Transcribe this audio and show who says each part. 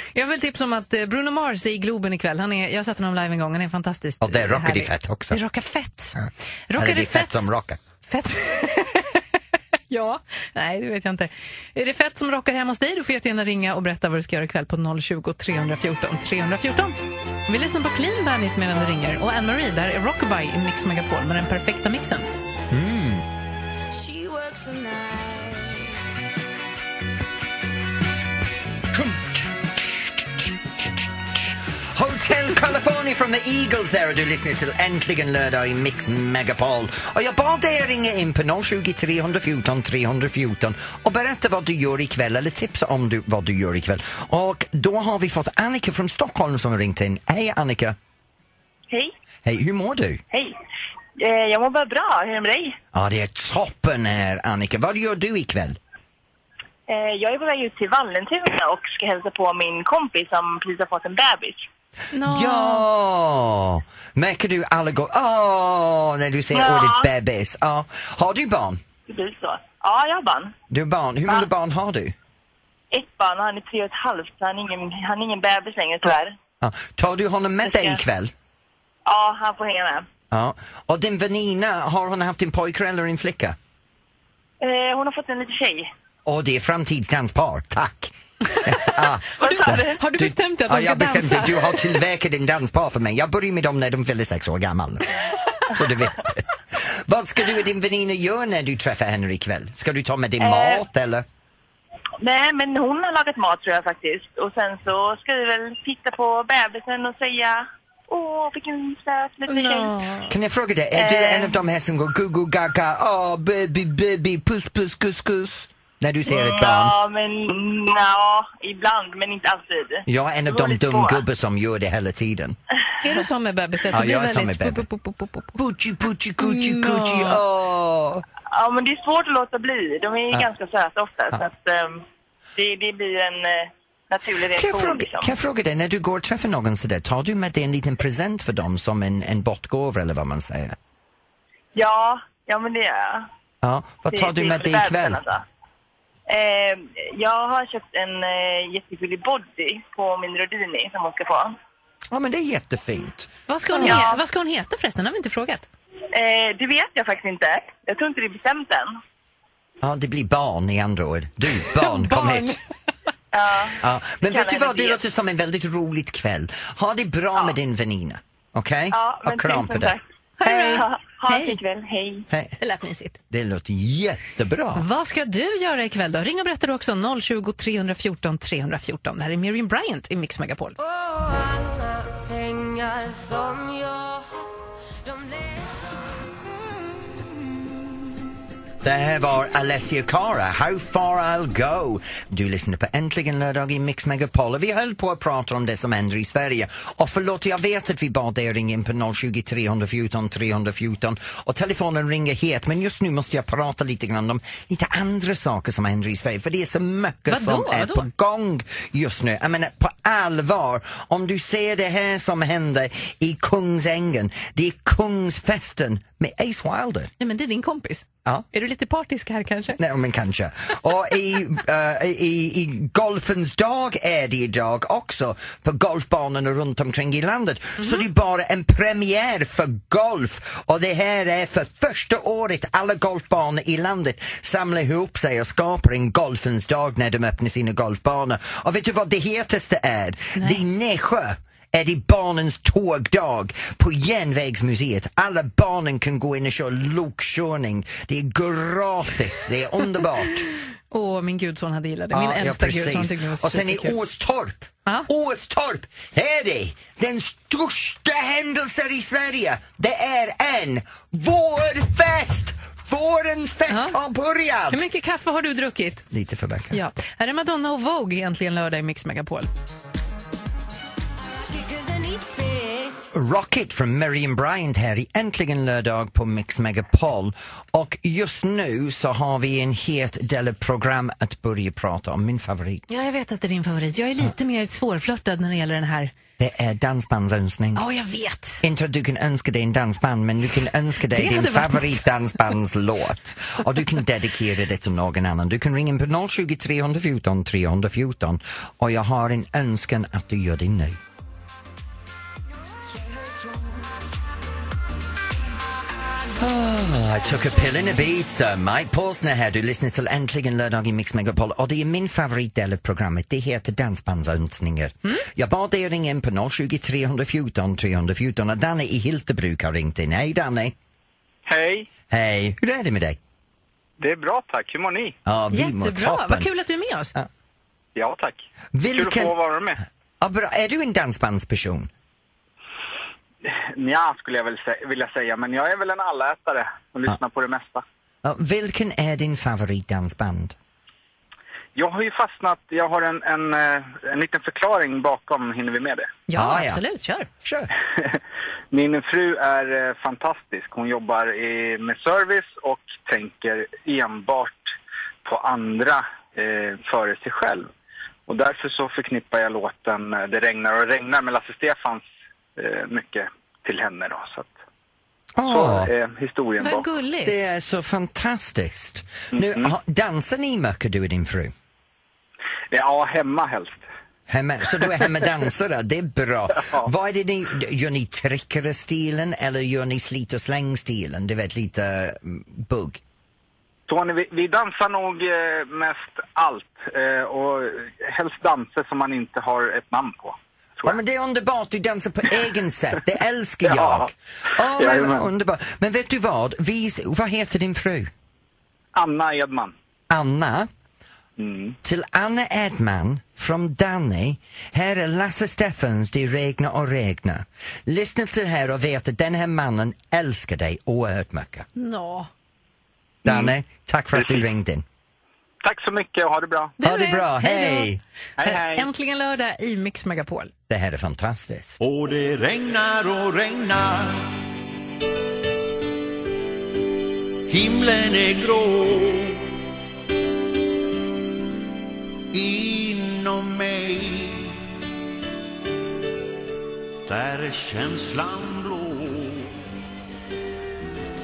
Speaker 1: Jag vill tipsa om att eh, Bruno Mars är i Globen ikväll. Han är, jag har sett honom live en gång, han är fantastisk.
Speaker 2: Och det rockar
Speaker 1: härlig.
Speaker 2: det fett också.
Speaker 1: Det rockar fett.
Speaker 2: Eller
Speaker 1: Rockar
Speaker 2: det
Speaker 1: det
Speaker 2: är fett som rockar.
Speaker 1: Fett. ja, nej det vet jag inte. Är det fett som rockar hemma hos dig? Du får jättegärna ringa och berätta vad du ska göra ikväll på 020 314 314. Vi lyssnar på Clean Bandit medan du ringer och Ann-Marie, där är Rockabye i Mix Megapol med den perfekta mixen.
Speaker 3: She
Speaker 4: e
Speaker 3: works a night
Speaker 2: Hotel California from the Eagles där och du lyssnar till Äntligen lördag i Mix Megapol. Och jag bad dig att ringa in på 020 314 314 och berätta vad du gör ikväll eller tipsa om du, vad du gör ikväll. Och då har vi fått Annika från Stockholm som har ringt in. Hej Annika!
Speaker 5: Hej,
Speaker 2: Hej, hur mår du?
Speaker 5: hej. Eh, Jag mår bara bra. Hur är det med dig?
Speaker 2: Ja, det är toppen här, Annika. Vad gör du ikväll?
Speaker 5: Eh, Jag är på väg ut till Vallentuna och ska hälsa på min kompis som precis har fått en bebis.
Speaker 1: Nå.
Speaker 2: Ja! Märker du alla gånger, åh, när du säger
Speaker 5: Ja.
Speaker 2: ordet bebis. Ja. Har du barn?
Speaker 5: Det blir så. Ja, jag har barn.
Speaker 2: Du har barn. Hur många
Speaker 5: Va?
Speaker 2: barn har du?
Speaker 5: Ett barn och han är tre och ett halvt, så han är ingen, han är ingen bebis längre tyvärr.
Speaker 2: Ja. Tar du honom med
Speaker 5: Jag ska-
Speaker 2: dig ikväll?
Speaker 5: Ja, han får hänga med.
Speaker 2: Ja. Och din väninna, har hon haft en pojke eller en flicka?
Speaker 5: Eh, Hon har fått en liten tjej.
Speaker 2: Och det är framtidsdanspar, tack!
Speaker 5: Vad sa du?
Speaker 1: Har du bestämt dig att
Speaker 2: ja,
Speaker 1: de ska
Speaker 2: jag bestämde,
Speaker 1: dansa?
Speaker 2: du har tillverkat en danspar för mig. Jag började med dem när de fyllde sex år gammal. Så du vet. Vad ska du och din väninna göra när du träffar henne ikväll? Ska du ta med din
Speaker 1: Eh.
Speaker 2: mat eller?
Speaker 5: Nej, men hon har lagat mat tror jag faktiskt. Och sen så ska vi väl titta på bebisen och säga Åh, vilken söt liten
Speaker 1: Nå.
Speaker 5: tjej.
Speaker 2: Kan jag fråga dig, är du
Speaker 5: Eh.
Speaker 2: en av de här som går gugu gaga, åh baby baby, puss puss kuss kuss? När du ser ett barn?
Speaker 5: Ja, men ja, ibland, men inte alltid.
Speaker 2: Jag är en av
Speaker 5: Det beror
Speaker 2: de
Speaker 5: lite på.
Speaker 2: dumgubbar som gör det hela tiden.
Speaker 1: Är du som med bebisar?
Speaker 2: Ja,
Speaker 1: Du blir
Speaker 2: jag är som
Speaker 1: väldigt-
Speaker 2: med bebis.
Speaker 1: pop, pop, pop, pop, pop.
Speaker 2: Pucci pucci cucci
Speaker 1: Nå.
Speaker 2: cucci, åh!
Speaker 5: Ja, men det är svårt att låta bli. De är
Speaker 2: Ja.
Speaker 5: ganska söta ofta,
Speaker 2: Ja.
Speaker 5: så att ehm, det, det blir en eh, naturlig
Speaker 2: Kan jag,
Speaker 5: reaktion.
Speaker 2: fråga,
Speaker 5: Liksom.
Speaker 2: kan jag fråga dig, när du går och träffar någon sådär, tar du med dig en liten present för dem som en, en bortgåva eller vad man säger?
Speaker 5: Ja, ja, men det gör jag.
Speaker 2: Ja, vad
Speaker 5: Det-
Speaker 2: tar du
Speaker 5: det är
Speaker 2: med
Speaker 5: för
Speaker 2: dig
Speaker 5: bebisen,
Speaker 2: ikväll?
Speaker 5: alltså. Ehm, jag har köpt en eh, jättefyllig body på min Rodini som hon ska få.
Speaker 2: Ja, men det är jättefint.
Speaker 1: Vad ska, hon
Speaker 5: Ja.
Speaker 1: he- vad ska hon heta förresten? har vi inte frågat.
Speaker 5: Eh, det vet jag faktiskt inte. Jag tror inte det är bestämt än.
Speaker 2: Ja, det blir barn i andra ord. Du, barn, kom
Speaker 1: Barn.
Speaker 2: hit.
Speaker 5: Ja.
Speaker 2: Ja, men vet
Speaker 5: Kallar
Speaker 2: du vad,
Speaker 5: henne
Speaker 2: det
Speaker 5: det.
Speaker 2: låter som en väldigt rolig kväll. Ha det bra med din väninna, okej?
Speaker 5: Ja, men
Speaker 2: och kram på
Speaker 5: tusen
Speaker 2: dig.
Speaker 5: tack.
Speaker 2: Hej!
Speaker 5: Ha, ha en
Speaker 1: Hej.
Speaker 5: fin kväll. Hej.
Speaker 2: Hej.
Speaker 1: Det lät mysigt.
Speaker 2: Det låter jättebra.
Speaker 1: Vad ska du göra ikväll då? Ring och berätta du också. 020 314 314. Det här är Miriam Bryant i Mix Megapol.
Speaker 4: Oh,
Speaker 2: Det här var Alessia Cara, How far I'll go. Du lyssnade på Äntligen lördag i Mix Megapol och vi höll på att prata om det som händer i Sverige. Och förlåt, jag vet att vi bad dig ringa in på 020 314 314 och telefonen ringer het men just nu måste jag prata lite grann om lite andra saker som händer i Sverige för det är så mycket
Speaker 1: Vadå?
Speaker 2: som är
Speaker 1: Vadå?
Speaker 2: på gång just nu. Jag menar på allvar, om du ser det här som händer i Kungsängen, det är Kungsfesten med Ace Wilder.
Speaker 1: Nej, men det är din kompis.
Speaker 2: Ja.
Speaker 1: Är du lite partisk här kanske?
Speaker 2: Nej, men kanske. Och i, eh, i, i golfens dag är det idag också på golfbanorna runt omkring i landet. Så det är bara en premiär för golf och det här är för första året alla golfbanor i landet samlar ihop sig och skapar en golfens dag när de öppnar sina golfbanor. Och vet du vad det hetaste är? Det är Nässjö är det barnens tågdag på Järnvägsmuseet. Alla barnen kan gå in och köra lokkörning. Det är gratis, det är underbart.
Speaker 1: Åh, min gudson hade gillat det. Min äldsta gudson tyckte det var
Speaker 2: Och sen i
Speaker 1: superkul.
Speaker 2: Åstorp,
Speaker 1: Ja.
Speaker 2: Åstorp, här är det den största händelsen i Sverige. Det är en vårfest! Vårens fest har
Speaker 1: Hur
Speaker 2: börjat!
Speaker 1: mycket kaffe har du druckit?
Speaker 2: Lite för mycket.
Speaker 1: Ja. Här är Madonna och Vogue egentligen lördag i Mix Megapol.
Speaker 2: Rocket från Miriam Bryant här i Äntligen lördag på Mix Megapol. Och just nu så har vi en het del program att börja prata om. Min favorit,
Speaker 1: Ja, jag vet att det är din favorit. Jag är lite mer svårflörtad när det gäller den här.
Speaker 2: det är dansbandsönskning.
Speaker 1: Ja, jag vet.
Speaker 2: Inte att du kan önska dig en dansband, men du kan önska dig
Speaker 1: Det
Speaker 2: din
Speaker 1: hade varit något.
Speaker 2: favoritdansbandslåt. Och du kan dedikera det till någon annan. Du kan ringa in på 020 314 314 och jag har en önskan att du gör det nu. I took a pill in Ibiza. Mike Paulsner här. Du lyssnar till Äntligen lördag i Mix Megapol och det är min favoritdel av programmet. Det heter Dansbandsönskningar. Jag bad dig ringa in på 020 314 314 och Danny i Hyltebruk har ringt in. Hej Danny!
Speaker 6: Hej,
Speaker 2: Hej! Hur är det med dig?
Speaker 6: det är bra tack. Hur mår ni?
Speaker 2: Ja, vi mår
Speaker 1: Jättebra.
Speaker 2: toppen.
Speaker 1: Vad kul att du är med oss.
Speaker 2: Ja.
Speaker 6: Ja tack. Kul
Speaker 2: Vilken...
Speaker 6: att få vara med.
Speaker 2: Ja, bra. Är du en dansbandsperson?
Speaker 6: Ja, skulle jag väl sä- vilja säga, men jag är väl en allätare och lyssnar på det mesta.
Speaker 2: Ja, vilken är din favoritdansband?
Speaker 6: Jag har ju fastnat, jag har en, en, eh, en liten förklaring bakom, hinner vi med det?
Speaker 1: Ja,
Speaker 2: Ah, ja.
Speaker 1: absolut. Kör.
Speaker 2: Kör!
Speaker 6: Min fru är eh, fantastisk. Hon jobbar i, med service och tänker enbart på andra eh, före sig själv. Och därför så förknippar jag låten eh, Det regnar och regnar med Lasse Stefans eh, mycket till henne då. Så att,
Speaker 2: Åh,
Speaker 6: så är historien
Speaker 1: Vad
Speaker 6: bakom.
Speaker 1: gulligt.
Speaker 2: det är så fantastiskt.
Speaker 1: Mm-hmm.
Speaker 2: Nu, ha, dansar ni mycket du och din fru?
Speaker 6: Ja, hemma helst.
Speaker 2: Hemma, så du är hemmadansare, det är bra. Vad är det ni, gör ni trickare-stilen eller gör ni slit och släng-stilen? Du vet, lite mm, bugg.
Speaker 6: Tony, vi, vi dansar nog eh, mest allt eh, och helst danser som man inte har ett namn på. tror
Speaker 2: Ja,
Speaker 6: jag.
Speaker 2: men det är underbart, du dansar på egen sätt, det älskar jag.
Speaker 6: Ja.
Speaker 2: Åh, men,
Speaker 6: Jajamän.
Speaker 2: underbart. Men vet du vad, vi, vad heter din fru?
Speaker 6: Anna Edman.
Speaker 2: Anna.
Speaker 6: Mm.
Speaker 2: Till Anna Edman från Danny. Här är Lasse Steffans Det regnar och regnar. Lyssna till det här och vet att den här mannen älskar dig oerhört mycket.
Speaker 1: Nå.
Speaker 2: Danny, tack för att du ringde in.
Speaker 6: Tack så mycket och ha det bra.
Speaker 2: Ha det bra, hej!
Speaker 6: Hej, hej.
Speaker 1: Äntligen lördag i Mix Megapol.
Speaker 2: Det här är fantastiskt.
Speaker 7: Och det regnar och regnar Himlen är grå Inom mig Där är känslan blå